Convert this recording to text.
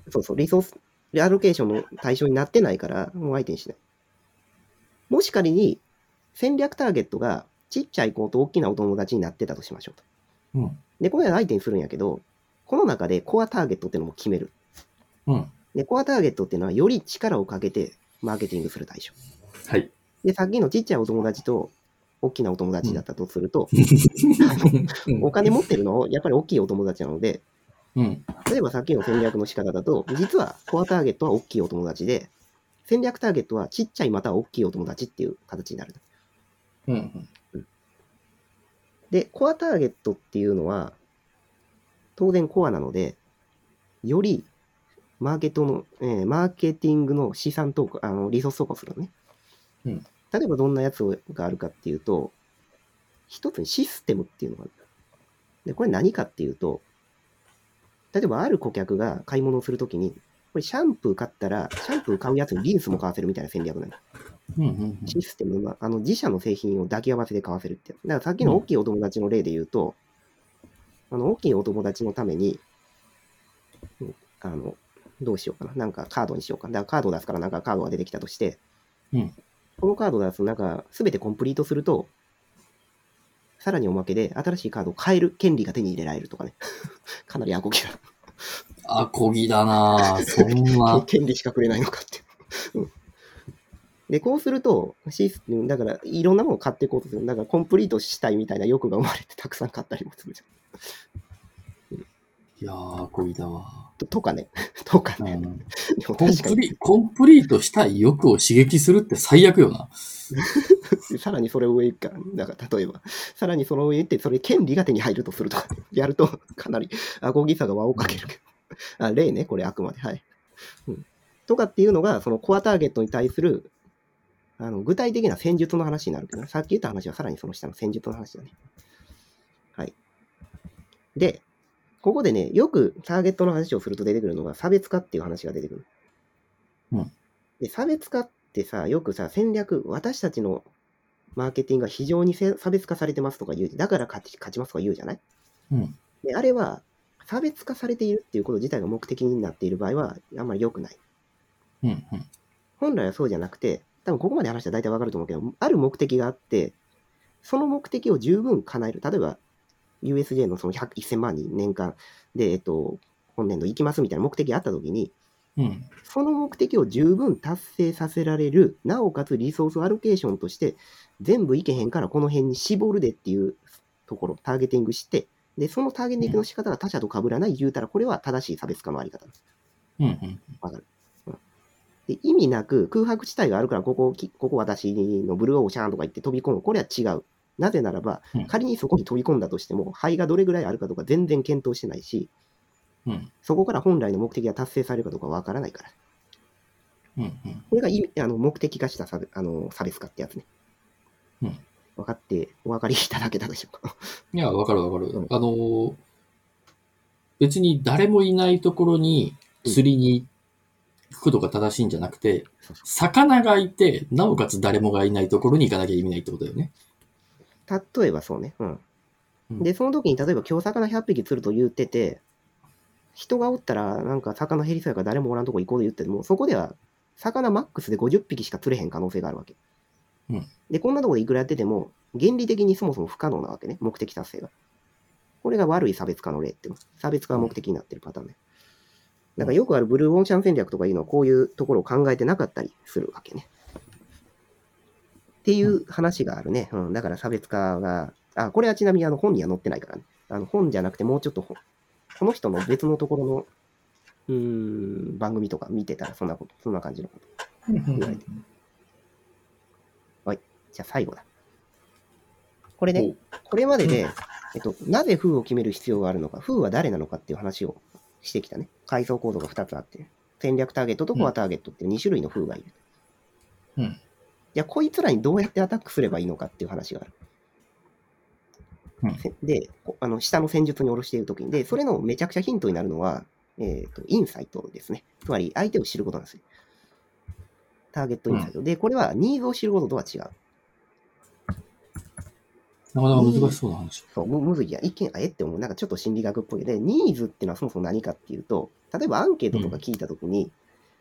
そうそう、リソース、アロケーションの対象になってないから、もう相手にしない。もし仮に、戦略ターゲットが、ちっちゃい子と大きなお友達になってたとしましょうと。うん。で、これは相手にするんやけど、この中でコアターゲットっていうのも決める。うん。で、コアターゲットっていうのは、より力をかけて、マーケティングする対象。はい。で、さっきのちっちゃいお友達と、大きなお友達だったとすると、うんお金持ってるのをやっぱり大きいお友達なので、うん。例えばさっきの戦略の仕方だと、実はコアターゲットは大きいお友達で、戦略ターゲットはちっちゃいまたは大きいお友達っていう形になる。うん。で、コアターゲットっていうのは、当然コアなので、よりマーケットの、えーマーケティングの資産投下、あのリソース投下をするのね。うん例えばどんなやつがあるかっていうと、一つにシステムっていうのがある。で、これ何かっていうと、例えばある顧客が買い物をするときに、これシャンプー買ったら、シャンプー買うやつにリンスも買わせるみたいな戦略なの。うん。うん。システムは、あの、自社の製品を抱き合わせで買わせるってやつ。だからさっきの大きいお友達の例で言うと、あの、大きいお友達のために、うんあの、どうしようかな。なんかカードにしようかな。だからカード出すからなんかカードが出てきたとして、うんこのカード出すとなんか全てコンプリートすると、さらにおまけで新しいカードを買える権利が手に入れられるとかね。 かなりアコギあ、こぎだなぁ。そんなな。権利しかくれないのかって。うんで、こうすると、システム、だから、いろんなものを買っていこうとする。だから、コンプリートしたいみたいな欲が生まれて、たくさん買ったりもするじゃん。いやー、こぎだわ。ととかね。 とかうね。んでもコン確かプリ、コンプリートしたい欲を刺激するって最悪よな。に、 さらにそれを上行くから、だから、例えば、さらにその上行って、それ権利が手に入るとするとかね、 やると、かなり、アコギさが輪をかけるけど。あ、例ね、これ、あくまで。はい。うん、とかっていうのが、そのコアターゲットに対する、あの具体的な戦術の話になるけどね、さっき言った話はさらにその下の戦術の話だね。はい。で、ここでね、よくターゲットの話をすると出てくるのが差別化っていう話が出てくる。うんで差別化っってさ、よくさ、戦略、私たちのマーケティングが非常にせ差別化されてますとか言う、だから勝ち勝ちますとか言うじゃないうん。であれは、差別化されているっていうこと自体が目的になっている場合は、あんまり良くない。うん。うん。本来はそうじゃなくて、多分ここまで話したら大体わかると思うけど、ある目的があって、その目的を十分叶える。例えば、USJ のその100 1000万人年間で、えっと、今年度行きますみたいな目的があったときに、うん。その目的を十分達成させられる、なおかつリソースアロケーションとして、全部いけへんからこの辺に絞るでっていうところ、ターゲティングして、で、そのターゲティングの仕方が他者と被らない言うたら、これは正しい差別化のあり方。うん。うん。で意味なく空白地帯があるから、ここ、きここ私のブルーオーシャンとか言って飛び込む。これは違う。なぜならばうん、仮にそこに飛び込んだとしても、肺がどれぐらいあるかとか全然検討してないし、うん。そこから本来の目的が達成されるかどうかわからないから。うん。うん。これが意味あの目的化した差別あの差別化ってやつね。うん分かって、お分かりいただけたでしょうか。いや、わかるわかる。うんあのー別に誰もいないところに釣りに行くことが正しいんじゃなくて、そうそ魚がいて、なおかつ誰もがいないところに行かなきゃ意味ないってことだよね。う例えばそうね。うん。うんで、その時に、例えば、今日魚100匹釣ると言ってて、人がおったら、なんか魚減りそうやから誰もおらんとこ行こうで言ってても、そこでは、魚マックスで50匹しか釣れへん可能性があるわけ。うんで、こんなとこでいくらやってても、原理的にそもそも不可能なわけね、目的達成が。これが悪い差別化の例っていうの、差別化が目的になってるパターンね。だからよくあるブルーオーシャン戦略とかいうのは、こういうところを考えてなかったりするわけね。っていう話があるね。うん、だから差別化が、あ、これはちなみにあの本には載ってないからね。あの本じゃなくて、もうちょっとほこの人の別のところの、うーん、番組とか見てたら、そんなこと、そんな感じのこと。じゃあ最後だ。これね、これまでで、えっと、なぜ風を決める必要があるのか、風は誰なのかっていう話をしてきたね。階層構造が2つあって、戦略ターゲットとコアターゲットっていう2種類の風がいる。うんじゃあ、こいつらにどうやってアタックすればいいのかっていう話がある。うんせで、こあの下の戦術に下ろしているときに、で、それのめちゃくちゃヒントになるのは、えっとインサイトですね。つまり、相手を知ることなんですよ。ターゲットインサイト。で、これはニーズを知ることとは違う。なかなか難しそうな話。そう、むむずいや、一見、あえって思う。なんかちょっと心理学っぽいで、ニーズっていうのはそもそも何かっていうと、例えばアンケートとか聞いたときに、